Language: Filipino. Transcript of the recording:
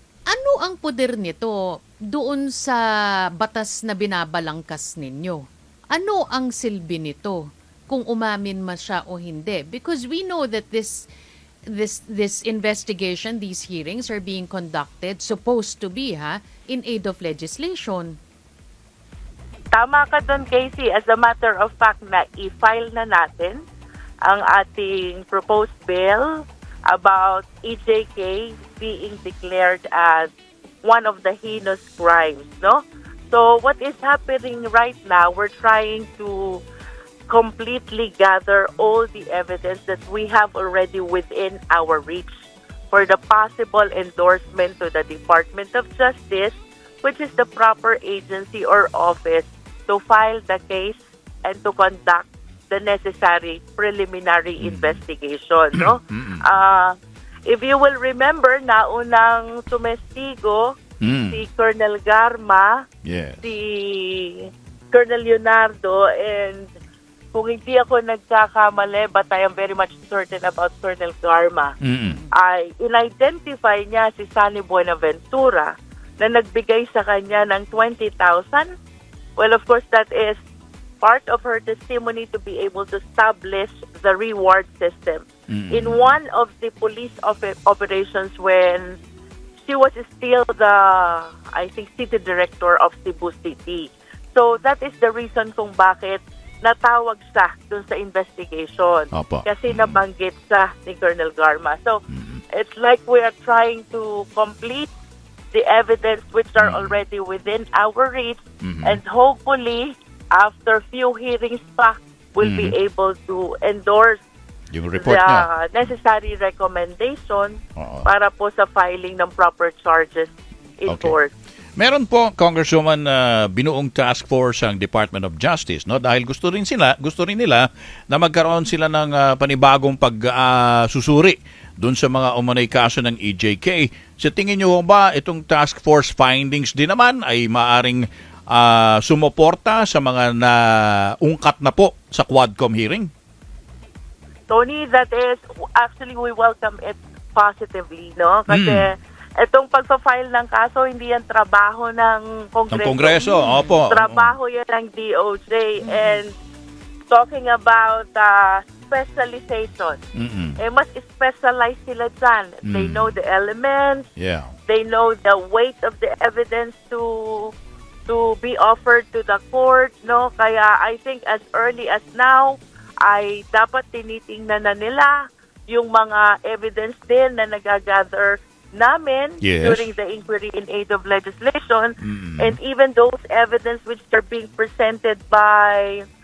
Ano ang poder nito doon sa batas na binabalangkas ninyo? Ano ang silbi nito kung umamin man siya o hindi? Because we know that this this this investigation, these hearings are being conducted supposed to be ha in aid of legislation. Tama ka doon, Casey. As a matter of fact, na i-file na natin ang ating proposed bill about EJK being declared as one of the heinous crimes, no? So what is happening right now, we're trying to completely gather all the evidence that we have already within our reach for the possible endorsement to the Department of Justice, which is the proper agency or office to file the case and to conduct the necessary preliminary investigation. No? Uh, if you will remember, naunang tumestigo Mm. si Colonel Garma, Yes. si Colonel Leonardo and kung hindi ako nagkakamali, but I am very much certain about Colonel Garma, Mm-mm. ay in-identify niya si Sunny Buenaventura na nagbigay sa kanya ng 20,000. Well, of course, that is part of her testimony to be able to establish the reward system. Mm-mm. In one of the police op- operations when she was still the, I think, city director of Cebu City. So that is the reason kung bakit natawag siya dun sa investigation. Opo. Kasi nabanggit sa ni Colonel Garma. So it's like we are trying to complete the evidence which are already within our reach Mhm. and hopefully after few hearings pa we'll be Mhm. able to endorse Yung report the niya. necessary recommendation Oo. para po sa filing ng proper charges in Okay. court. Meron po Congresswoman na binuong task force ang Department of Justice no dahil gusto rin sila gusto rin nila na magkaroon sila ng ah, panibagong pagsusuri doon sa mga umanay kaso ng EJK. Sa tingin niyo ba itong task force findings din naman ay maaring ah, sumuporta sa mga naungkat na po sa Quadcom hearing? Tony, that is, actually we welcome it positively, no? Kasi itong pagpa-file ng kaso, hindi yan trabaho ng Kongreso. Ng Kongreso, opo. Trabaho yan ng DOJ. And talking about uh, specialization, Mm-mm. eh, mas specialized sila dyan. They Mm. know the elements, Yeah. they know the weight of the evidence to to be offered to the court no kaya I think as early as now ay dapat tinitingnan na nila yung mga evidence din na nagagather namin Yes. during the inquiry in aid of legislation Mm-mm. and even those evidence which are being presented by